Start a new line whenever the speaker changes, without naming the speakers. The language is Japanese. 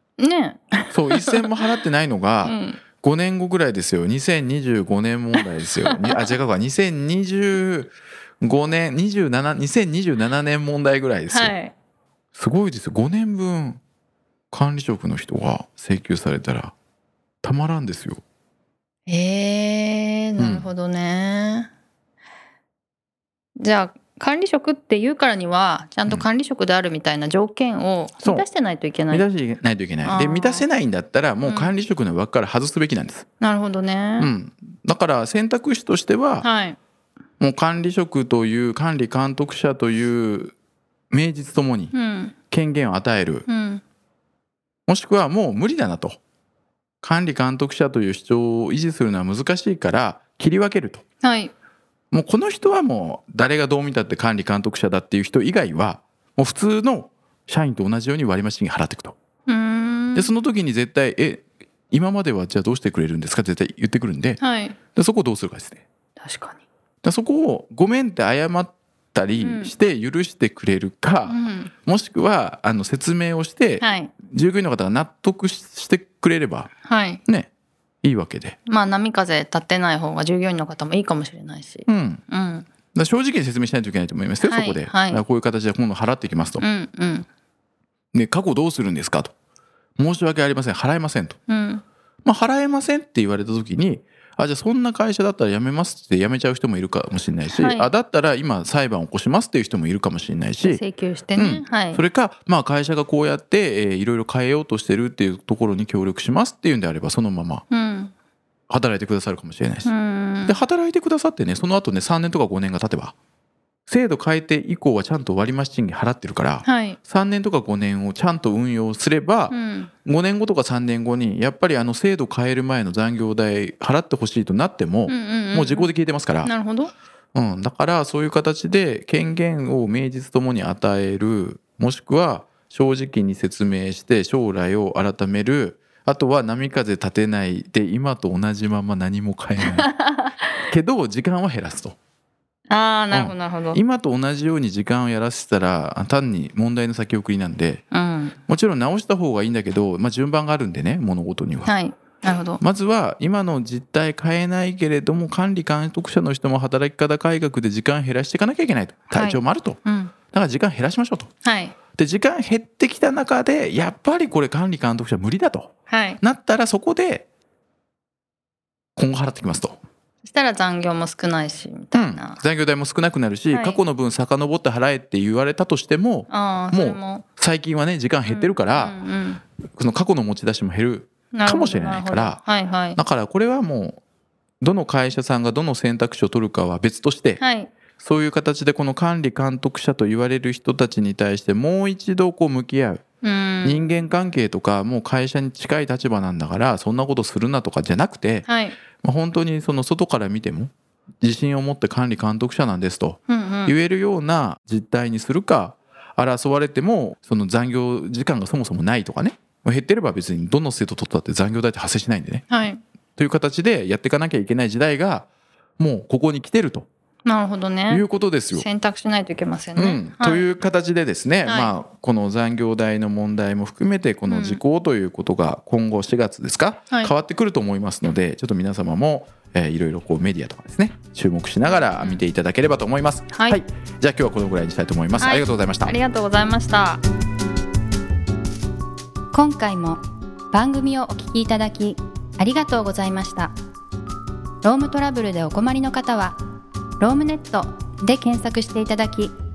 ね
そう一銭も払ってないの
う
が
ん
5年後ぐらいですよ2025年問題ですよにあ違うか2025年27 2027年問題ぐらいですよ、
はい
すごいですよ5年分管理職の人が請求されたらたまらんですよ
えー、なるほどね、じゃあ管理職っていうからにはちゃんと管理職であるみたいな条件を
そう
満たしてないといけな
満
い、
たしてないといけ
あ
ない
ー
で満たせないんだったらもううん管理職の枠から外すべきなんです、
なるほど
う
ね
ん、だから選択肢としては、
はい
もう管理職という管理監督者という名実ともに
うん
権限を与える
うん
もしくはもう無理だなと管理監督者という主張を維持するのは難しいから切り分けると
はい
もうこの人はもう誰がどう見たって管理監督者だっていう人以外はもう普通の社員と同じように割増に払っていくと
うーん
でその時に絶対「え今まではじゃあどうしてくれるんですか?」絶対言ってくるんで
はい
でそこをどうするかですね
確かに
だからそこを「ごめん」って謝ったりして許してくれるか、
うん
もしくはあの説明をして
はい
従業員の方が納得ししてくれれば
はい
ねいいわけで、
まあ波風立ってない方が従業員の方もいいかもしれないし
うん、だか
うん
ら正直に説明しないといけないと思いますよ、
はい
そこ
は
で、
い
だからこういう形で今度払っていきますと、
うんうん
で過去どうするんですかと申し訳ありません払えませんと、
うん
まあ、払えませんって言われた時にあじゃあそんな会社だったら辞めますって辞めちゃう人もいるかもしれないし、
はい
あだったら今裁判を起こしますっていう人もいるかもしれないし
請求してね、
うん
はい
それか、まあ、会社がこうやって、えーいろいろ変えようとしてるっていうところに協力しますっていうんであればそのまま
うん
働いてくださるかもしれないし、
うん
で働いてくださってねその後ね3年とか5年が経てば制度変えて以降はちゃんと割増賃金払ってるから、
はい
3年とか5年をちゃんと運用すれば
う、ん
5年後とか3年後にやっぱりあの制度変える前の残業代払ってほしいとなっても、
うんうんん
もう時効で消えてますから、
なるほど
うん、だからそういう形で権限を名実ともに与えるもしくは正直に説明して将来を改めるあとは波風立てないで今と同じまま何も変え ないけど時間は減らすと
ああなるほどなるほど、
今と同じように時間をやらせたらあ単に問題の先送りなんで
うん、
もちろん直した方がいいんだけど、まあ、順番があるんでね物事には。
はいなるほど
まずは今の実態変えないけれども管理監督者の人も働き方改革で時間減らしていかなきゃいけないと
はい
体調もあると、
うん
だから時間減らしましょうと
はい
で時間減ってきた中でやっぱりこれ管理監督者無理だと
はい
なったらそこで今後払ってきますと
そしたら残業も少ないしみ
う
たい
ん
な、、
残業代も少なくなるし、
はい
過去の分遡って払えって言われたとしても
ああ
も
そうれも
最近はね時間減ってるから、
うんうん
その過去の持ち出しも減る
なるほど
かもしれないから
るほどはいはい
だからこれはもうどの会社さんがどの選択肢を取るかは別として、
はい
そういう形でこの管理監督者と言われる人たちに対してもう一度こう向き合う、
うん
人間関係とかもう会社に近い立場なんだからそんなことするなとかじゃなくて、
はい
まあ、本当にその外から見ても自信を持って管理監督者なんですと
うんうん
言えるような実態にするか争われてもその残業時間がそもそもないとかね減ってれば別にどの制度取ったって残業代って発生しないんでね
はい
という形でやっていかなきゃいけない時代がもうここに来てると
なるほど
い
ね
うことですよ。
選択しないといけませんね、
うん、
はい、
という形でですね、
い
まあ、この残業代の問題も含めてこの時効ということが今後4月ですか、
はい
変わってくると思いますのでちょっと皆様も、えーいろいろこうメディアとかですね注目しながら見ていただければと思います、
はい
じゃあ今日はこのぐらいにしたいと思います、
はい
ありがとうございました
ありがとうございました
今回も番組をお聞きいただきありがとうございましたロームトラブルでお困りの方は「ロームネット」で検索していただき